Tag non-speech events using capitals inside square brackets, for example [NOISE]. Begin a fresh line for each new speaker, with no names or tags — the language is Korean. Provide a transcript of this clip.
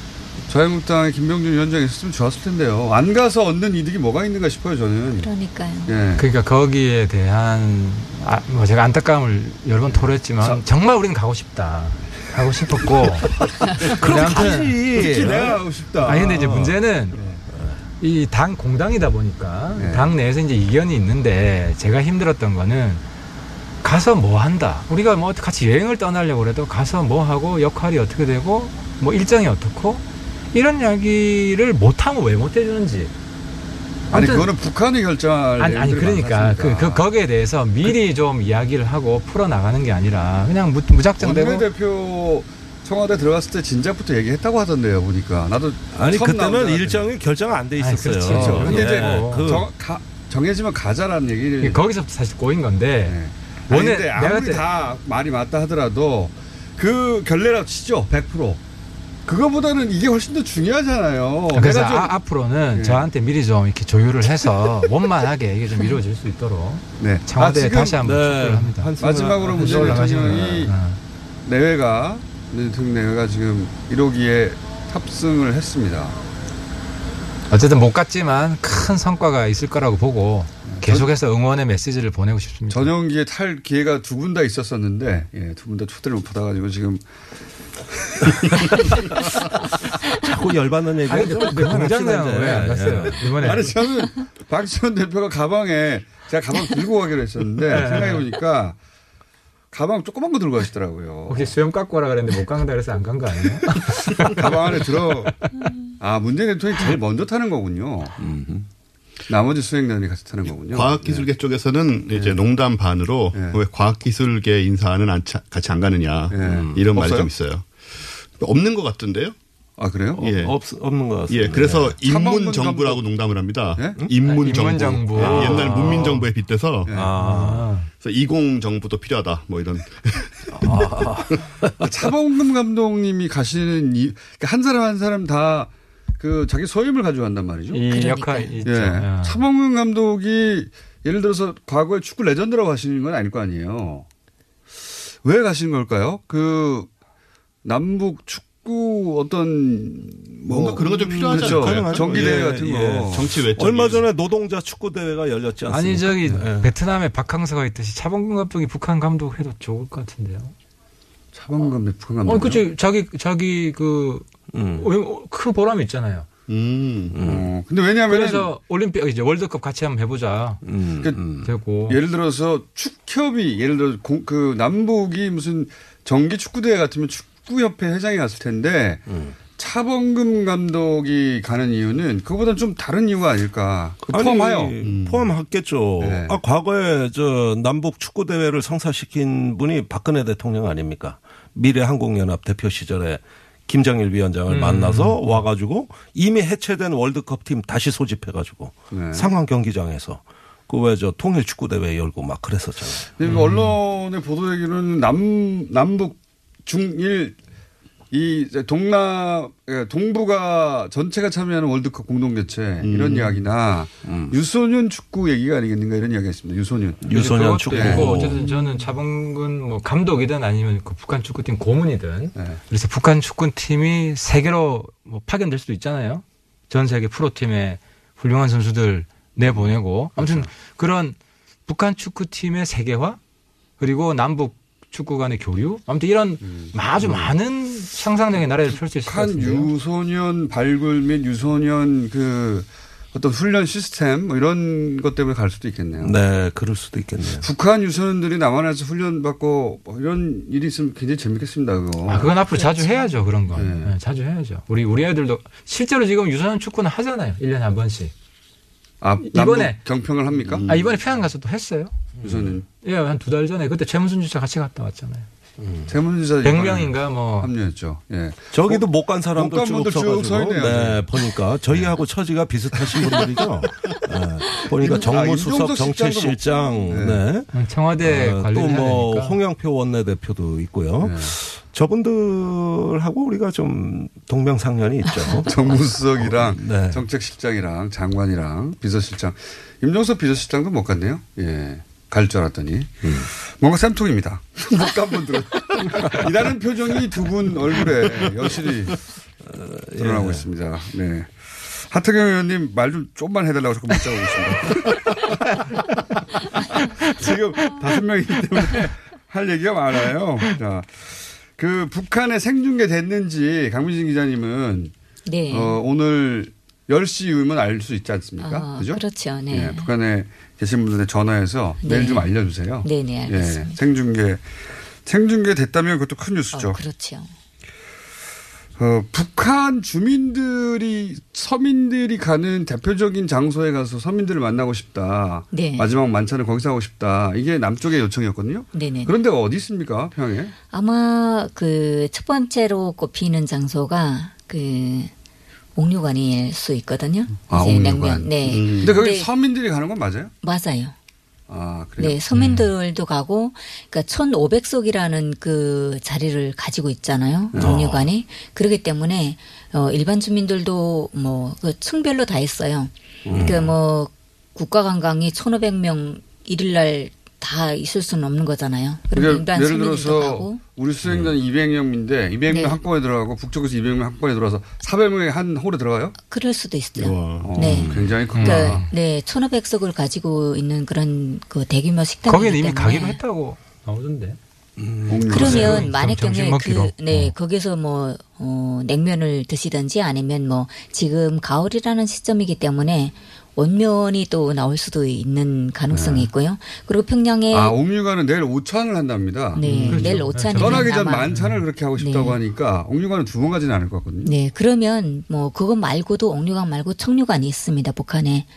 자유한국당의 김병준 위원장이 있었으면 좋았을 텐데요. 안 가서 얻는 이득이 뭐가 있는가 싶어요 저는.
그러니까요.
예.
그러니까 거기에 대한 아, 뭐 제가 안타까움을 여러 번 토로했지만 정말 우리는 가고 싶다. 가고 싶었고. 근데 아무튼
특히 내가
가고 싶다.
예. 아니 근데 이제 문제는
네.
이 당 공당이다 보니까 당 내에서 이제 이견이 있는데 제가 힘들었던 거는 가서 뭐 한다. 우리가 뭐 같이 여행을 떠나려고 그래도 가서 뭐 하고 역할이 어떻게 되고 뭐 일정이 어떻고 이런 이야기를 못 하면 왜 못 해주는지.
아니
아무튼-
그거는 북한이 결정할
아니, 아니
내용들이
그러니까 그,
많았으니까. 그
그 거기에 대해서 미리 좀 이야기를 하고 풀어 나가는 게 아니라 그냥 무, 무작정 되고
원내 대표 청와대 들어갔을 때 진작부터 얘기했다고 하던데요 보니까 나도
아니
처음 나온
그때는
줄
일정이 결정 안 돼
아니,
있었어요.
그렇지.
알았죠. 근데
예.
이제
그-
정, 가, 정해지면 가자라는 얘기를
예, 거기서 사실 꼬인 건데
원래
원래
근데
내가
네. 아무리
그때-
다 말이 맞다 하더라도 그 결례라고 치죠 100% 그거보다는 이게 훨씬 더 중요하잖아요
그래서
어, 내가 좀-
아- 앞으로는
예.
저한테 미리 좀 이렇게 조율을
[LAUGHS]
해서 원만하게 이게 좀 이루어질 수 있도록
네.
청와대에
아, 지금-
다시 한번
네.
축구를 합니다.
아,
네.
마지막으로 문재인 대통령이 내외가 문재인 대통령 내외가 지금 1호기에 탑승을 했습니다
어쨌든 못 갔지만 큰 성과가 있을 거라고 보고 계속해서 응원의 메시지를 보내고 싶습니다.
네. 전용기에 탈 기회가 두 분 다 있었었는데 예, 두 분 다 초대를 못 받아가지고 지금
자꾸 열받는 얘기. 예.
아니, 근데 공장장 왜안 갔어요? 네. 이번에.
아니 저는 [LAUGHS] 박지원 대표가 가방에 제가 가방 들고 가기로 했었는데
네.
생각해 보니까 가방 조그만 거 들고 가시더라고요.
혹시 수염 깎고 오라 그랬는데 못 깎는다 그래서 안 간 거 아니에요?
가방 안에 들어. 아 문재인 대통령이 제일 먼저 타는 거군요. 나머지 수행단이 같이 타는 거군요. 네.
과학기술계 쪽에서는
예.
이제 농담 반으로 왜 과학기술계 인사는 안 차- 같이 안 가느냐 음, 이런 말이
없어요?
좀 있어요. 없는 것 같던데요?
아 그래요? 네.
예.
뭐 없, 없는 것 같습니다.
예, 그래서
예.
인문 정부라고 농담을 합니다. 인문 정부.
인문정부.
예,
네,
옛날
아.
문민 정부에 빗대서
아.
네. 그래서 이공 정부도 필요하다. 뭐 이런.
아, 차범근 감독님이 가시는 이, 그러니까 한 사람 한 사람 다 그 자기 소임을 가져간단 말이죠. 예.
이 그러니까요. 역할이 있죠. 아.
차범근 감독이 예를 들어서 과거에 축구 레전드라고 하시는 건 아닐 거 아니에요. 왜 가시는 걸까요? 그 남북 축구 어떤 뭐
뭔가 그런 거 좀 필요하지
그렇죠.
않을까요?
정기대회
예,
같은 거.
예. 정치 외적인.
얼마 전에 노동자 축구 대회가 열렸지 않습니까?
아니 저기
예.
베트남에 박항서가 있듯이 차범근 감독이 북한 감독해도 좋을 것 같은데요.
차범근 감독 북한 감독.
어, 그죠 자기 자기 그
음.
어, 큰 보람이 있잖아요.
음.
어, 근데 왜냐하면
그래서 음. 올림픽 이제 월드컵 같이 한번 해보자.
그
되고
예를 들어서 축협이 예를 들어 공, 그 남북이 무슨 정기 축구대회 같으면 축구협회 회장이 갔을 텐데 차범금 감독이 가는 이유는 그보다는 좀 다른 이유가 아닐까. 그
아니,
포함하여.
음.
포함하겠죠.
네.
아, 과거에 저 남북 축구 대회를 성사시킨 분이 박근혜 대통령 아닙니까? 미래 항공연합 대표 시절에 김정일 위원장을
음.
만나서 와가지고 이미 해체된 월드컵 팀 다시 소집해가지고
네.
상황 경기장에서 그 왜 저 통일 축구 대회 열고 막 그랬었잖아요.
근데 그 언론의 보도되기로는 남 남북 중일 이 이제 동남 예, 동북아 전체가 참여하는 월드컵 공동 개최 이런 이야기나 유소년 축구 얘기가 아니겠는가 이런 이야기가 있습니다. 음. 유소년
유소년
그것도 있고 뭐 어쨌든 저는 차범근 뭐 감독이든 아니면 그 북한 축구팀 고문이든 그래서 북한 축구팀이 세계로 뭐 파견될 수도 있잖아요. 전 세계 프로팀에 훌륭한 선수들 내보내고 아무튼 그런 북한 축구팀의 세계화 그리고 남북 축구 간의 교류 아무튼 이런 아주 많은 상상력의 나라를 펼 수 있을 것
북한
같습니다.
유소년 발굴 및 유소년 그 어떤 훈련 시스템 뭐 이런 것 때문에 갈 수도 있겠네요.
네, 그럴 수도 있겠네요.
북한 유소년들이 남한에서 훈련 받고 뭐 이런 일이 있으면 굉장히 재밌겠습니다. 그거.
아, 그건 앞으로 자주 해야죠, 그런 건. 네, 자주 해야죠. 우리, 우리 애들도, 실제로 지금 유소년 축구는 하잖아요. 1년에 한 번씩.
아,
이번에.
이번에 경평을 합니까?
아, 이번에 평양 가서 또 했어요.
유소년
예, 한 두 달 전에. 그때 최문순 주차 같이 갔다 왔잖아요. 네,
세문지사
100명인가 뭐.
합류했죠. 예.
저기도 못 간
못간
사람들 쭉
분들 쭉
서가지고
서있네요,
네
지금.
보니까 저희하고 처지가 비슷하신 분들이죠. 네, 보니까
아,
정무수석
임종석
정책실장, 네.
음, 청와대 관련해야
또뭐
되니까.
홍영표 원내대표도 있고요. 저분들하고 우리가 좀 동명상련이 있죠.
[LAUGHS] 정무수석이랑 정책실장이랑 장관이랑 비서실장 임종석 비서실장도 못 갔네요. 예. 갈 줄 알았더니 뭔가 쌤통입니다. [LAUGHS] 못 간 분들은 [LAUGHS] 이라는 표정이 두 분 얼굴에 여실히 드러나고
예.
있습니다. 네. 하태경 의원님 말 좀 좀만 해달라고 자꾸 문자가 오고 있습니다. [LAUGHS] 지금 다섯 명이기 때문에 할 얘기가 많아요. 자, 그 북한에 생중계 됐는지 강민진 기자님은
네.
어, 오늘 10시 이후면 알 수 있지 않습니까?
어,
그러니까? 그죠?
그렇죠. 네.
예, 북한에 계신 분들한테 전화해서
네.
메일 좀 알려주세요.
네네, 알겠습니다.
예, 생중계. 생중계 됐다면 그것도 큰 뉴스죠.
그렇죠.
어, 북한 주민들이 서민들이 가는 대표적인 장소에 가서 서민들을 만나고 싶다.
네.
마지막 만찬을 거기서 하고 싶다. 이게 남쪽의 요청이었거든요.
네네. 네,
그런데 어디 있습니까? 평양에?
아마 그 첫 번째로 꼽히는 장소가 그 옥류관일 수 있거든요.
아,
이제
옥류관.
냉면. 네.
음. 근데 거기 서민들이 가는 건 맞아요?
맞아요.
아, 그래요.
네, 서민들도 가고, 그러니까 1,500석이라는 그 자리를 가지고 있잖아요.
네.
동료관이. 그렇기 때문에, 어, 일반 주민들도 뭐, 그 층별로 다 있어요.
음.
그러니까 뭐, 국가관광이 1,500명 일일날 다 있을 수는 없는 거잖아요. 그럼
그러니까
일반
예를
시민들도
들어서
가고.
우리 수행단 200명인데 200명
네.
한꺼번에 들어가고 북쪽에서 200명 한꺼번에 들어와서 400명이 한 홀에 들어가요?
그럴 수도 있어요.
어,
네.
굉장히 크구나.
그러니까 네, 1,500석을 가지고 있는 그런 그 대규모 식당.
거기는 이미 가기로 했다고 나오던데.
음.
그러면 만의 경우에
먹기로.
그 네 거기서 뭐 어, 냉면을 드시든지 아니면 뭐 지금 가을이라는 시점이기 때문에 온면이 또 나올 수도 있는 가능성이 있고요. 그리고 평양에
네. 아, 옥류관은 내일 오찬을 한답니다.
네, 음, 그렇죠. 내일 오찬이면
떠나기 전
아마-
만찬을 그렇게 하고 싶다고 하니까 옥류관은 두 번 가지는 않을 것 같거든요.
네 그러면 뭐 그것 말고도 옥류관 말고 청류관이 있습니다 북한에.